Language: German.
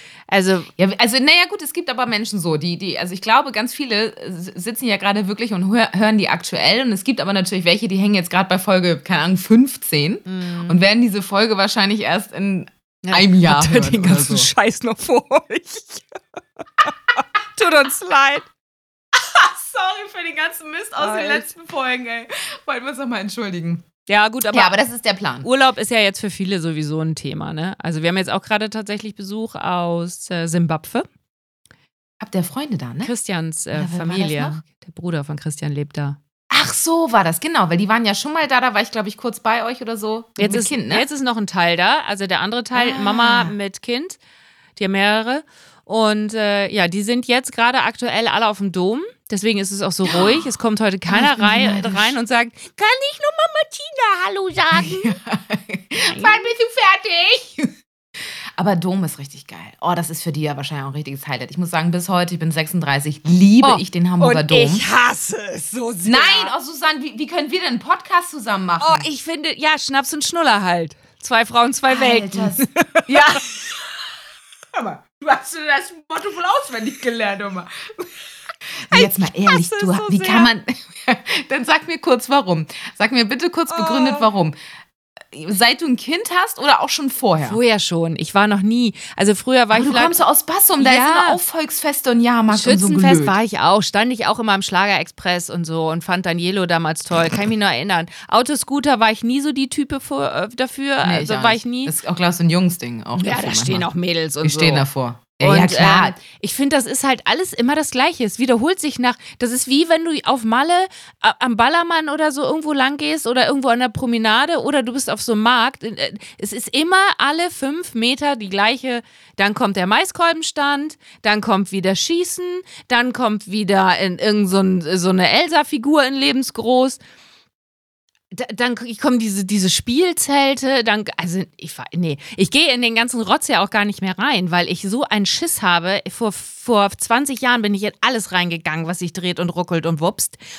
Also, Ja, also naja gut, es gibt aber Menschen so, die, die, also ich glaube, ganz viele sitzen ja gerade wirklich und hör, hören die aktuell und es gibt aber natürlich welche, die hängen jetzt gerade bei Folge, keine Ahnung, 15 und werden diese Folge wahrscheinlich erst in Ja, einem Jahr habt ihr hören den ganzen so. Scheiß noch vor euch. Tut uns leid. Sorry für den ganzen Mist aus Alter. den letzten Folgen, ey. Wollten wir uns nochmal entschuldigen. Ja, gut, aber ja, aber das ist der Plan. Urlaub ist ja jetzt für viele sowieso ein Thema, ne? Also wir haben jetzt auch gerade tatsächlich Besuch aus äh, Simbabwe. Habt ihr Freunde da, ne? Christians äh, Ja, Familie. Der Bruder von Christian lebt da. Ach so, war das, genau, weil die waren ja schon mal da, da war ich, glaube ich, kurz bei euch oder so. Jetzt mit ist, Kind, ne? jetzt ist noch ein Teil da, also der andere Teil, Ah. Mama mit Kind, die haben mehrere. Und äh, ja, die sind jetzt gerade aktuell alle auf dem Dom. Deswegen ist es auch so ruhig. Es kommt heute keiner rein, rein und sagt, kann ich nur Mama Tina Hallo sagen? Wann bist du fertig? Aber Dom ist richtig geil. Oh, das ist für die ja wahrscheinlich auch ein richtiges Highlight. Ich muss sagen, bis heute, ich bin 36, liebe Oh, ich den Hamburger und Dom. ich hasse es so sehr. Nein, oh Susanne, wie, wie können wir denn einen Podcast zusammen machen? Oh, ich finde, ja, Schnaps und Schnuller halt. Zwei Frauen, zwei Welten. Alters. ja. Hör mal, du hast das Motto wohl auswendig gelernt, Oma. Jetzt mal ehrlich, du, so wie sehr. kann man. Dann sag mir kurz warum. Sag mir bitte kurz begründet, Oh. warum. Seit du ein Kind hast oder auch schon vorher? Vorher schon. Ich war noch nie. Also früher war Aber ich du vielleicht. kommst aus Bassum, da Ja. ist immer Aufvolksfeste und Jahrmarkt und so Schützenfest war ich auch. Stand ich auch immer im Schlagerexpress und so und fand Danielo damals toll. Kann ich mich noch erinnern. Autoscooter war ich nie so die Type vor, äh, dafür. Nee, also auch war nicht. ich nie. Das ist auch, ich, so ein Jungsding. Auch Ja, da stehen auch Mädels und Wir so. stehen davor. Ja, und ja, klar. Ähm, ich finde, das ist halt alles immer das Gleiche. Es wiederholt sich nach. Das ist wie wenn du auf Malle äh, am Ballermann oder so irgendwo lang gehst oder irgendwo an der Promenade oder du bist auf so einem Markt. Äh, Es ist immer alle fünf Meter die gleiche. Dann kommt der Maiskolbenstand, dann kommt wieder Schießen, dann kommt wieder in irgend so, ein, so eine Elsa-Figur in lebensgroß. Da, dann kommen diese, diese Spielzelte, dann, also ich nee, ich gehe in den ganzen Rotz ja auch gar nicht mehr rein, weil ich so einen Schiss habe. Vor, vor 20 Jahren bin ich in alles reingegangen, was sich dreht und ruckelt und wupst.